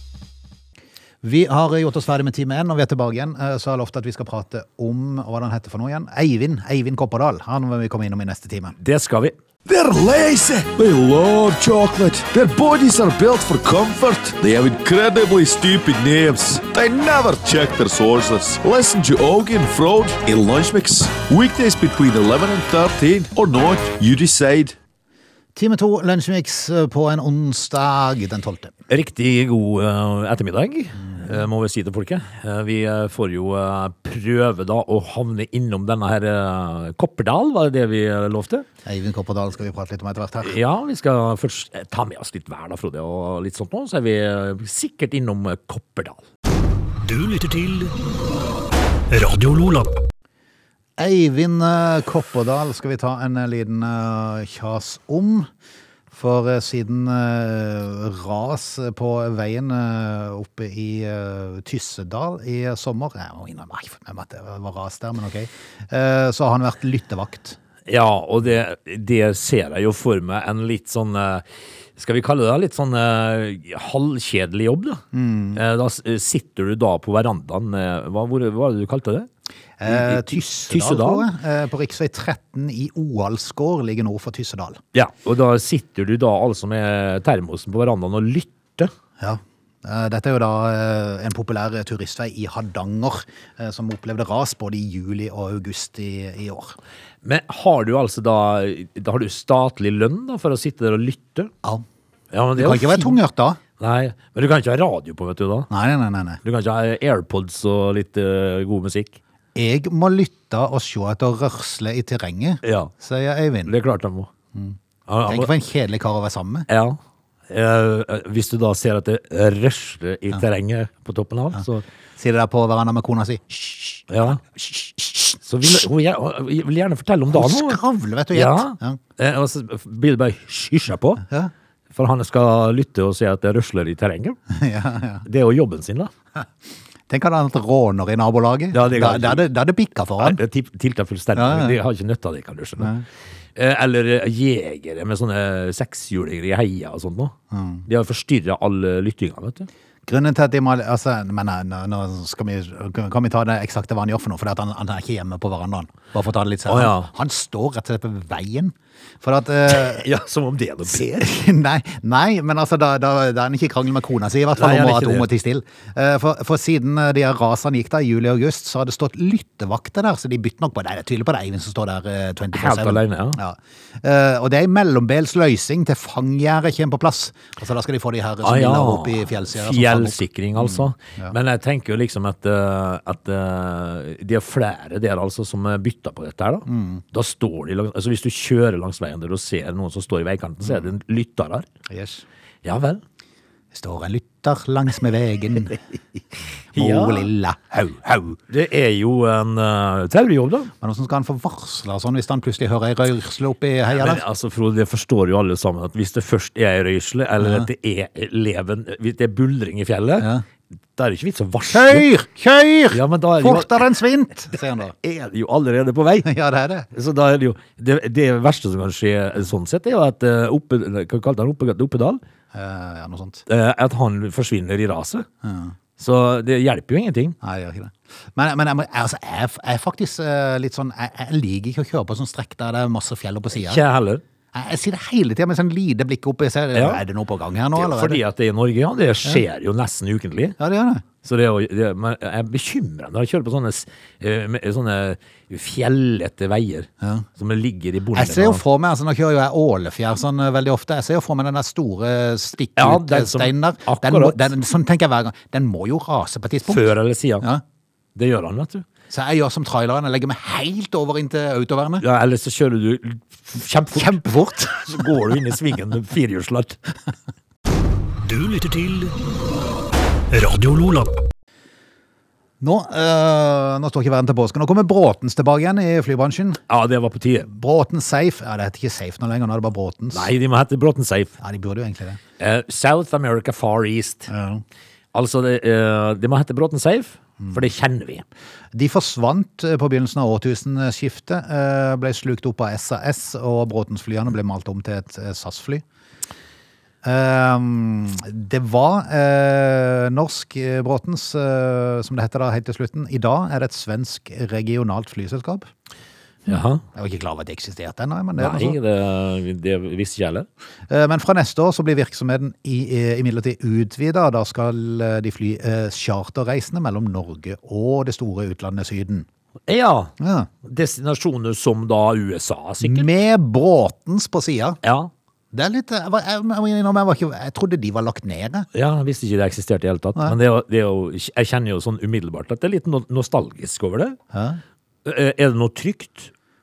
Vi har gjort oss ferdig med time én, og vi er tilbake igjen. Eh, Så har jeg lovt at vi skal prate om hva den heter for noe igjen. Eivind Eivind Kopperdal. Han vil vi komme innom i neste time. Det skal vi. They're lazy. They love chocolate. Their bodies are built for comfort. They have incredibly stupid names. They never check their sources. Listen to Augie and Frode in Lunch Mix. Weekdays between 11 and 13 or not, you decide. Time to Lunsjmix eh, på en onsdag den 12. Riktig god eh, ettermiddag, eh, må vi si til folket. Eh, vi eh, får jo eh, prøve da å havne innom denne her eh, Kopperdal, var det det vi eh, lovte? Eivind Kopperdal skal vi prate litt om etter hvert her. Ja, vi skal først eh, ta med oss litt vær da, Frode, og litt sånt nå, så er vi eh, sikkert innom eh, Kopperdal. Du lytter til Radio Lola. Eivind eh, Kopperdal skal vi ta en eh, liten eh, kjas om. For eh, siden eh, ras på veien eh, oppe i eh, Tyssedal i eh, sommer Jeg må innrømme jeg har ikke fått med meg at det var ras der, men ok. Eh, Så har han vært lyttevakt. Ja, og det, det ser jeg jo for meg en litt sånn eh, Skal vi kalle det litt sånn eh, halvkjedelig jobb, da? Eh, Da s- eh, sitter du da på verandaen eh, Hva, hvor, hva var det du kalte det? Eh, I- i- Tyssedal, tror jeg. Eh, På rv. 13 i Oalsgård ligger nord for Tyssedal. Ja, og da sitter du da altså med termosen på verandaen og lytter. Ja. Eh, Dette er jo da eh, en populær turistvei i Hardanger, eh, som opplevde ras både i juli og august i, i år. Men har du altså da Da har du statlig lønn da for å sitte der og lytte? Ja. Ja, men Det kan er jo ikke være fint. tunghørt da. Nei, men du kan ikke ha radio på, vet du da. Nei, nei, nei, nei. Du kan ikke ha AirPods og litt eh, god musikk. Jeg må lytte og se etter rørsle i terrenget, Ja. sier Eivind. Det er klart de må. Ja, Tenk for en kjedelig kar å Mm. være sammen med. ja. Eh, hvis du da ser at det røsler i terrenget på toppen av, så Sier det der på hverandre med kona si. Hysj, ja. hysj, hysj. Så vil hun gjer- hun vil gjerne fortelle om dagen. hun. skravler, vet du, gjett. Ja. Ja. Eh, Og så blir det bare hysja på. Ja. For han skal lytte og se at det røsler i terrenget. Ja, ja. Det er jo jobben sin, da. Tenk hadde han hatt råner i nabolaget. Ja, da, det kan jeg da, ikke. hadde- da hadde det bikka for Nei, han. Det til- tiltar fullstendig. Ja, ja. De har ikke nytte av det, kan du skjønne. Eh, Eller eh, jegere med sånne sekshjulinger i heia og sånt noe. De har forstyrra all eh, lyttinga, vet du. Grunnen til at de må altså, Men nei, nå, nå skal vi, kan vi ta det eksakte hva han gjør for noe, for at han, han er ikke hjemme på verandaen. Bare for å ta det litt seriøst. Å, ja. Han står rett og slett på veien. For at eh, Ja, som om det er noe bedre. nei, nei, men altså, da, da, da er han ikke i krangel med kona si, i hvert fall, Nei, om han er at ikke hun må det. tie stille. Eh, For, for siden eh, de her rasene gikk da, i juli og august, så har det stått lyttevakter der, så de bytter nok på det. Det er tydelig på det, Eivind, som står der eh, 24-7. Helt alene, ja. Eh, og det er en mellombels løsning til fangjæret kommer på plass. Altså, da skal de få de her som ah, opp i fjellsida. Fjellsikring, Mm. altså. Men jeg tenker jo liksom at, eh, at eh, det er flere der altså som eh, bytter på dette her, da. Mm. Da står de langs, altså Hvis du kjører langs veien der og ser noen som står i veikanten, så er det en lytter der. Yes. Ja vel. Står en lytter langs med vegen. Å, Ja. lilla hau, hau. Det er jo en uh, terrorjobb, da. Men hvordan skal han få varsla sånn hvis han plutselig hører ei rørsle oppi heia Men der? altså, Frode, det forstår jo alle sammen at hvis det først er ei røysle, eller at det er leven, hvis det er buldring i fjellet, da er det ikke vits å varsle. Kjør! Kjør! Ja, men da er det jo- Fortere enn svint! sier han da. Er det jo allerede på vei? Ja, det er det. Så da er det jo Det, det verste som kan skje eh, sånn sett, er jo at eh, oppe, hva kalte han Oppe- Oppedal? Eh, ja, noe sånt. Eh, At han forsvinner i raset. Så det hjelper jo ingenting. Nei, jeg gjør ikke det. Men, men jeg, må- altså, jeg, er f- jeg er faktisk eh, litt sånn jeg, jeg liker ikke å kjøre på sånn strekk der det er masse fjell oppe på sida. Ikke jeg heller. Jeg, jeg sier det hele tida med sånn lite blikk opp. Jeg ser, Ja. Er det noe på gang her nå, Det er eller? jo er fordi det- at det er i Norge, ja. Det skjer jo nesten ukentlig. Ja, det gjør det. Så det er jo, det, men jeg er bekymret når jeg kjører på sånne, s- eh, med- sånne fjellete veier som ligger i bunnen. Jeg ser jo for meg, altså Nå kjører jo jeg Ålefjær sånn eh, veldig ofte. Jeg ser jo for meg den der store Ja, den som- stikkutsteinen der. Den må, akkurat. den, sånn tenker jeg hver gang. Den må jo rase på et tidspunkt. Før eller siden. Ja. Det gjør han, vet du. Så jeg gjør som traileren. Jeg legger meg helt over inntil autovernet. Ja, eller så kjører du l- kjempefort, Kjempefort. så går du inn i svingen med firehjulslatt. Du lytter til Radio Lola. Nå, eh, nå står ikke verden til påske. Nå kommer Bråtens tilbake igjen i flybransjen. Ja, det var på tide. Bråten Safe. Ja, det heter ikke Safe nå lenger, nå er det bare Bråtens. Nei, de må hete Bråten Safe. Ja, de burde jo egentlig det. Eh, South America Far East. Altså, det, eh, det må hete Bråten Safe, for det kjenner vi. De forsvant eh, på begynnelsen av årtusenskiftet, eh, ble slukt opp av SAS, og Bråtens-flyene ble malt om til et eh, SAS-fly. Ehm, Det var eh, norsk eh, Bråtens, eh, som det heter da helt til slutten. I dag er det et svensk regionalt flyselskap. Jaha. Jeg var ikke klar over at det eksisterte ennå. Men, det er Nei, noe sånt. det, det visste ikke jeg heller. Eh, men fra neste år så blir virksomheten i- eh, imidlertid utvida. Da skal eh, de fly eh, charterreisende mellom Norge og det store utlandet Syden. Ja. Ja. Destinasjoner som da USA, sikkert. Med Bråtens på sida. Ja. Det er litt, eh, jeg, var- jeg, må innrømme, jeg, var ikke, jeg trodde de var lagt ned. jeg. Ja, jeg visste ikke det eksisterte i det hele tatt. Men det er, jo- det er jo, jeg kjenner jo sånn umiddelbart at det er litt no nostalgisk over det. Eh, Er det noe trygt?